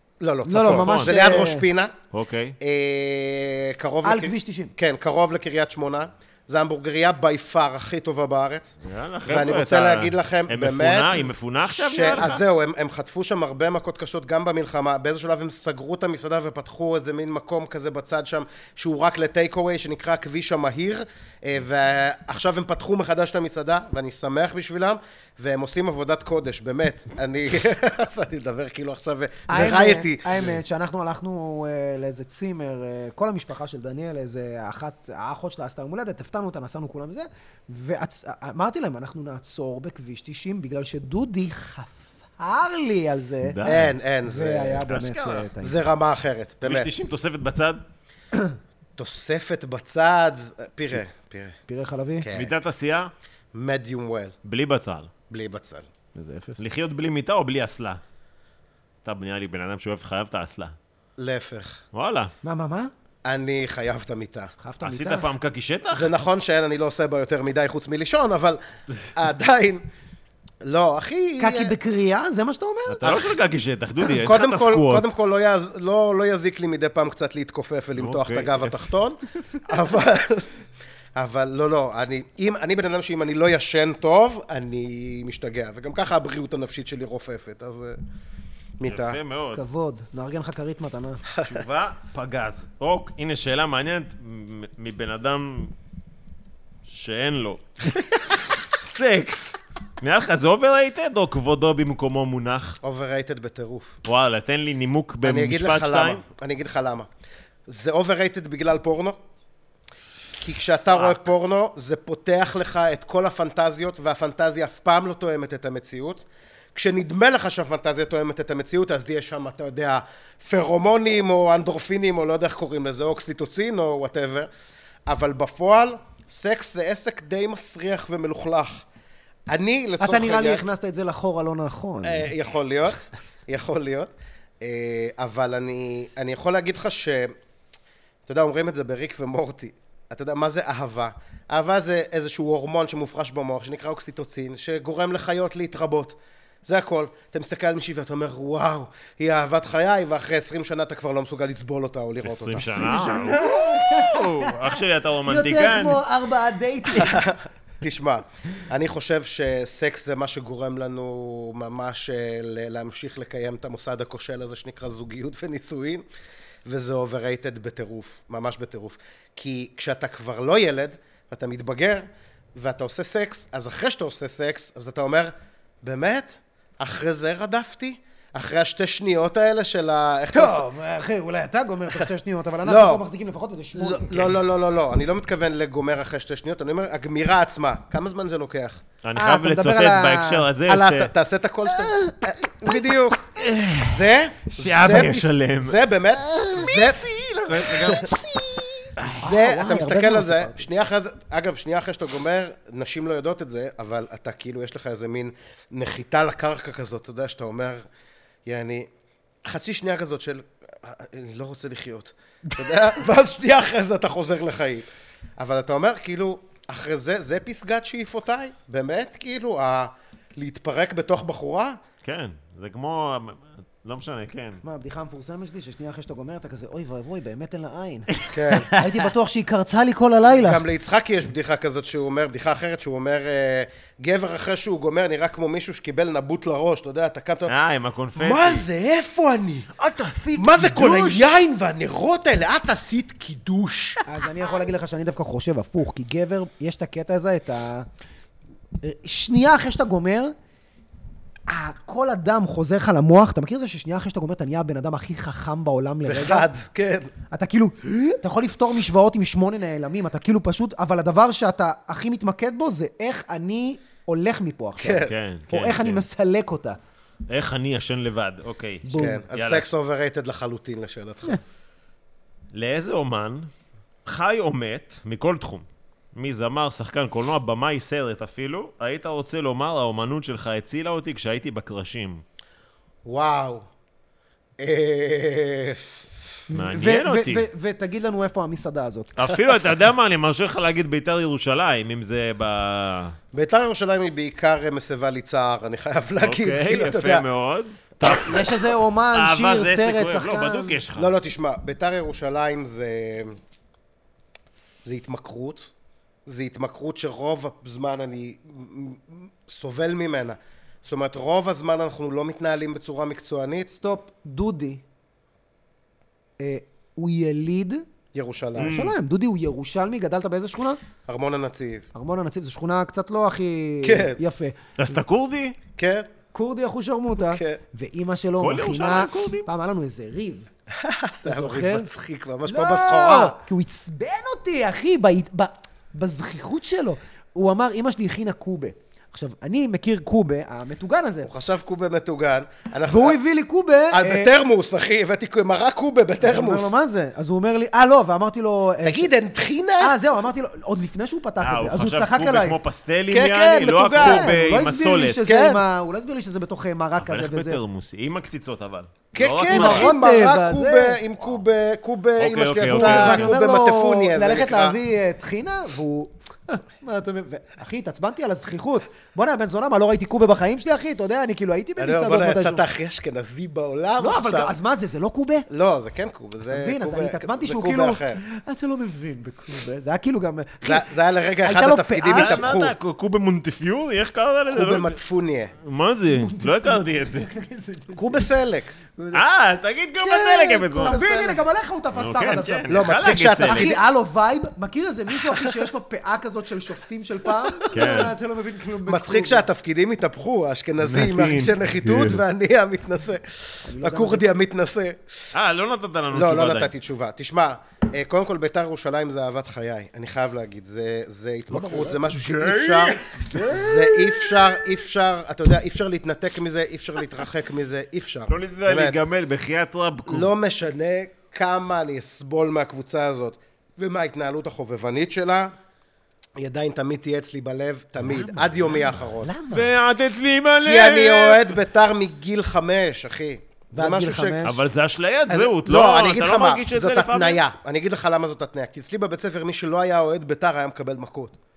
לא, לא, צפון. לא, ממש, זה ליד אה, ראש פינה. אוקיי. אה, קרוב... על לקר- כביש 90. כן, קרוב לקריית שמונה. זה ההמבורגריה בי פאר הכי טובה בארץ. יאללה, חבר'ה, ואני רוצה אתה- להגיד לכם, הם באמת... מפונה? היא מפונה עכשיו, ש- נראה לך? אז זהו, הם, הם חטפו שם הרבה מכות קשות גם במלחמה. באיזה שלב הם סגרו את המסעדה ופתחו איזה מין מקום כזה בצד שם, שהוא רק לטייק אווי, שנקרא הכביש המהיר. אה, ועכשיו הם פתחו מחדש את המסעדה, ואני שמח בשבילם, והם עושים עבודת קודש, באמת. אני... אז אני מדבר כאילו עכשיו... זה האמת- רייטי. האמת שאנחנו הלכנו אה, לאיזה צימר, אה, כל המשפחה של דניאל, איזה אחת, האחות שלה עשתה יום הולדת, הפתענו אותה, נסענו כולם וזה, ואמרתי להם, אנחנו נעצור בכביש 90, בגלל שדודי חפר לי על זה. די. אין, אין, זה זה... היה באמת אשכרה. אה, טעים. זה רמה אחרת, כביש באמת. אה. 90 תוספת בצד? תוספת בצד, פירה, פירה. פירי חלבי? כן. מיטת עשייה? מדיום וול, בלי בצל. בלי בצל. איזה אפס. לחיות בלי מיטה או בלי אסלה? אתה נראה לי בן אדם שאוהב חייב את האסלה. להפך, וואלה. מה, מה, מה? אני חייב את המיטה. חייבת עשית מיטה? פעם קקי שטח? זה נכון שאין, אני לא עושה בה יותר מדי חוץ מלישון, אבל עדיין... לא, אחי... קקי בקריאה? זה מה שאתה אומר? אתה לא של קקי שטח, דודי, אין לך קודם את כל, הסקווט. קודם כל לא, יז, לא, לא יזיק לי מדי פעם קצת להתכופף ולמתוח אוקיי, את הגב התחתון, אבל, אבל לא, לא, אני, אם, אני בן אדם שאם אני לא ישן טוב, אני משתגע, וגם ככה הבריאות הנפשית שלי רופפת, אז אה, מיטה. יפה מאוד. כבוד, נארגן לך כרית מתנה. תשובה, פגז. אוק, הנה שאלה מעניינת מ- מבן אדם שאין לו. סקס. נראה לך זה אוברייטד או כבודו במקומו מונח? אוברייטד בטירוף. וואלה, תן לי נימוק אני אגיד במשפט לך למה. שתיים. אני אגיד לך למה. זה אוברייטד בגלל פורנו? כי כשאתה רואה פורנו, זה פותח לך את כל הפנטזיות, והפנטזיה אף פעם לא תואמת את המציאות. כשנדמה לך שהפנטזיה תואמת את המציאות, אז יש שם, אתה יודע, פרומונים או אנדורפינים, או לא יודע איך קוראים לזה, אוקסיטוצין או וואטאבר. אבל בפועל, סקס זה עסק די מסריח ומלוכלך. אני, לצורך אתה העניין... נראה לי הכנסת את זה לחור הלא נכון. אה, יכול להיות, יכול להיות. אה, אבל אני, אני יכול להגיד לך ש... אתה יודע, אומרים את זה בריק ומורטי. אתה יודע, מה זה אהבה? אהבה זה איזשהו הורמון שמופרש במוח, שנקרא אוקסיטוצין, שגורם לחיות להתרבות. זה הכל. אתה מסתכל על מישהי ואתה אומר, וואו, היא אהבת חיי, ואחרי 20 שנה אתה כבר לא מסוגל לסבול אותה או לראות אותה. 20 שנה? וואו, אח שלי, אתה יותר רומנטיקן? כמו ארבעה דייטים. תשמע, אני חושב שסקס זה מה שגורם לנו ממש אה, ל- להמשיך לקיים את המוסד הכושל הזה שנקרא זוגיות ונישואין, וזה overrated בטירוף, ממש בטירוף. כי כשאתה כבר לא ילד, ואתה מתבגר, ואתה עושה סקס, אז אחרי שאתה עושה סקס, אז אתה אומר, באמת? אחרי זה רדפתי? אחרי השתי שניות האלה של ה... איך אתה עושה- טוב, אחי, אולי אתה גומר תוך שתי שניות, אבל אנחנו לא. פה מחזיקים לפחות איזה שמונה. כן. לא, לא, לא, לא, לא, לא, אני לא מתכוון לגומר אחרי שתי שניות, אני אומר, הגמירה עצמה, כמה זמן זה לוקח? אני אה, חייב אתה מדבר לצטט על ה- בהקשר הזה על ה- ת- את... אה, תעשה את הקול שאתה... בדיוק. זה... שאבא זה- ישלם. זה באמת... מיצי! זה, אתה הרבה מסתכל זמן על לא זה, שנייה אחרי זה, אגב, שנייה אחרי שאתה גומר, נשים לא יודעות את זה, אבל אתה כאילו, יש לך איזה מין נחיתה לקרקע כזאת, אתה יודע, שאתה אומר, יעני, חצי שנייה כזאת של, "אה, אני לא רוצה לחיות, אתה יודע, ואז שנייה אחרי זה אתה חוזר לחיים. אבל אתה אומר, כאילו, אחרי זה, זה פסגת שאיפותיי, באמת, כאילו, ה- להתפרק בתוך בחורה? כן, זה כמו... לא משנה, כן. מה, הבדיחה המפורסמת שלי, ששנייה אחרי שאתה גומר, אתה כזה, אוי ואבוי, באמת אין לה עין. כן. הייתי בטוח שהיא קרצה לי כל הלילה. גם ליצחקי יש בדיחה כזאת שהוא אומר, בדיחה אחרת שהוא אומר, אה, גבר אחרי שהוא גומר נראה כמו מישהו שקיבל נבוט לראש, אתה יודע, אתה קמת... אה, עם הקונפטי. מה זה, איפה אני? את עשית מה זה כל היין והנרות האלה? את עשית קידוש. אז אני יכול להגיד לך שאני דווקא חושב הפוך, כי גבר, יש את הקטע הזה, את ה... אה, שנייה אחרי שאתה גומר, ה- כל אדם חוזר לך למוח, אתה מכיר את זה ששנייה אחרי שאתה גומר, אתה נהיה הבן אדם הכי חכם בעולם זה לרגע? חד, כן. אתה כאילו, אתה יכול לפתור משוואות עם שמונה נעלמים, אתה כאילו פשוט, אבל הדבר שאתה הכי מתמקד בו זה איך אני הולך מפה עכשיו. כן. כן, כן. או איך אני כן. מסלק אותה. איך אני ישן לבד, אוקיי. בום. כן, אז יאללה. סקס אוברייטד לחלוטין לשאלתך. לאיזה אומן, חי או מת, מכל תחום, מזמר, שחקן, קולנוע, במאי, סרט אפילו, היית רוצה לומר, האומנות שלך הצילה אותי כשהייתי בקרשים. וואו. אה, מעניין ו- ו- אותי. ו- ו- ותגיד לנו איפה המסעדה הזאת. אפילו, אתה יודע מה, אני מרשה לך להגיד ביתר ירושלים, אם זה ב... בית"ר ירושלים היא בעיקר אה, מסבה לי צער, אני חייב להגיד, אוקיי, כאילו, אתה יפה יודע. מאוד. יש איזה אומן, אהבה שיר, זה עסק סרט, כואב. שחקן. לא, בדוק יש לך. לא, לא, תשמע, בית"ר ירושלים זה... זה התמכרות. זה התמכרות שרוב הזמן אני סובל ממנה. זאת אומרת, רוב הזמן אנחנו לא מתנהלים בצורה מקצוענית. סטופ, דודי. אה, הוא יליד Mm. ירושלים, ירושלים. דודי הוא ירושלמי, גדלת באיזה שכונה? ארמון הנציב. ארמון הנציב, זו שכונה קצת לא הכי כן. יפה. אז אתה כורדי? כן? כורדי אחושרמוטה, כן. ואימא שלו כל מכינה... ירושלים כורדים? פעם היה לנו איזה ריב. זה היה זוכר? מוריד מצחיק, ממש לא, פה בסחורה. כי הוא עצבן אותי, אחי, ב- ב- בזכיחות שלו. הוא אמר, אמא שלי הכינה קובה. עכשיו, אני מכיר קובה, המטוגן הזה. הוא חשב קובה מטוגן. אנחנו- והוא הביא לי קובה... אוקיי. על אה, בתרמוס, אחי, הבאתי קובה, מרק קובה אני אומר לו, בתרמוס. מה זה? אז הוא אומר לי, אה, לא, ואמרתי לו... אה, תגיד, אין טחינה? אה, זהו, אמרתי לו, עוד לפני שהוא פתח אה, את הוא זה, אז הוא חשב צחק קובה עליי. כמו פסטלים, כן, יעני, כן, לא מטוגן. הקובה הוא לא עם הסביר לי הסולת. שזה כן. עם ה- הוא לא הסביר לי שזה בתוך אה, מרק אבל כזה איך וזה. בטרמוס? עם הקציצות אבל. כן, לא רק כן, מרק. אחי, מרק. וזה. מרק קובה עם קובה, קובה, אוקיי, אמא שלי אוקיי, עשתה אוקיי. ואני אומר קובה לו מטפוניה, זה ללכת נקרא. להביא אה, טחינה, והוא... מה אתה מבין? אחי, התעצבנתי על הזכיחות. בואנה, בן זונה, מה, לא ראיתי קובה בחיים שלי, אחי? אתה יודע, אני כאילו הייתי אני אומר, במסעדות בוא'נה, מתישהו. יצאת הכי אשכנזי בעולם לא, אבל עכשיו. אז מה זה, זה לא קובה? לא, זה כן קובה, זה מבין, אז קובה- אני התעצבנתי זה שהוא קובה כאילו... אחר. אתה לא מבין בקובה. זה היה כאילו גם... אחי, זה- זה היה לרגע הייתה אחד לו אה, התפקידים פאה התהפכו. מה אתה, קובה מונטיפיורי? איך קראת אה, לזה? קובה לא- מטפוניה. מה זה? לא הכרתי את זה. קובה סלק. אה, תגיד גם בצלק כן, הם בזמן. אתה מבין, הנה, גם עליך הוא תפס תחת כן, עכשיו. כן. לא, אני חייב מצחיק להגיד שאתה- סלק. אחי, הלו וייב, מכיר איזה מישהו, אחי, שיש לו פאה כזאת של שופטים של פעם? כן. אתה לא מבין כלום. מצחיק שהתפקידים התהפכו, האשכנזי עם הרגשי נחיתות ואני המתנשא. לא הכורדי המתנשא. אה, לא נתת לנו תשובה לא, עדיין. לא נתתי תשובה. תשמע, אה, קודם כל ביתר ירושלים זה אהבת חיי, אני חייב להגיד. זה- זה לא, התמכרות, זה משהו אוקיי. שאי אפשר, אוקיי. זה אי אפשר, אי אפשר, אתה יודע, אי אפשר להתנתק מזה, אי אפשר להתרחק מזה, אי אפשר. לא ניסית באמת. להיגמל, בחייאת רבקו. לא משנה כמה אני אסבול מהקבוצה הזאת ומההתנהלות החובבנית שלה, היא עדיין תמיד תהיה אצלי בלב, תמיד, עד יומי האחרון. ואת אצלי מלא. כי אה. אני אוהד ביתר מגיל חמש, אחי. זה ועד גיל משהו ש... חמש? אבל זה אשליית אז- זהות, לא, אני אגיד אתה לך לא מה, מרגיש את זה זאת לפעמים. התניה. אני אגיד לך למה זאת התניה. כי אצלי בבית ספר מי שלא היה אוהד ביתר היה מקבל מכות.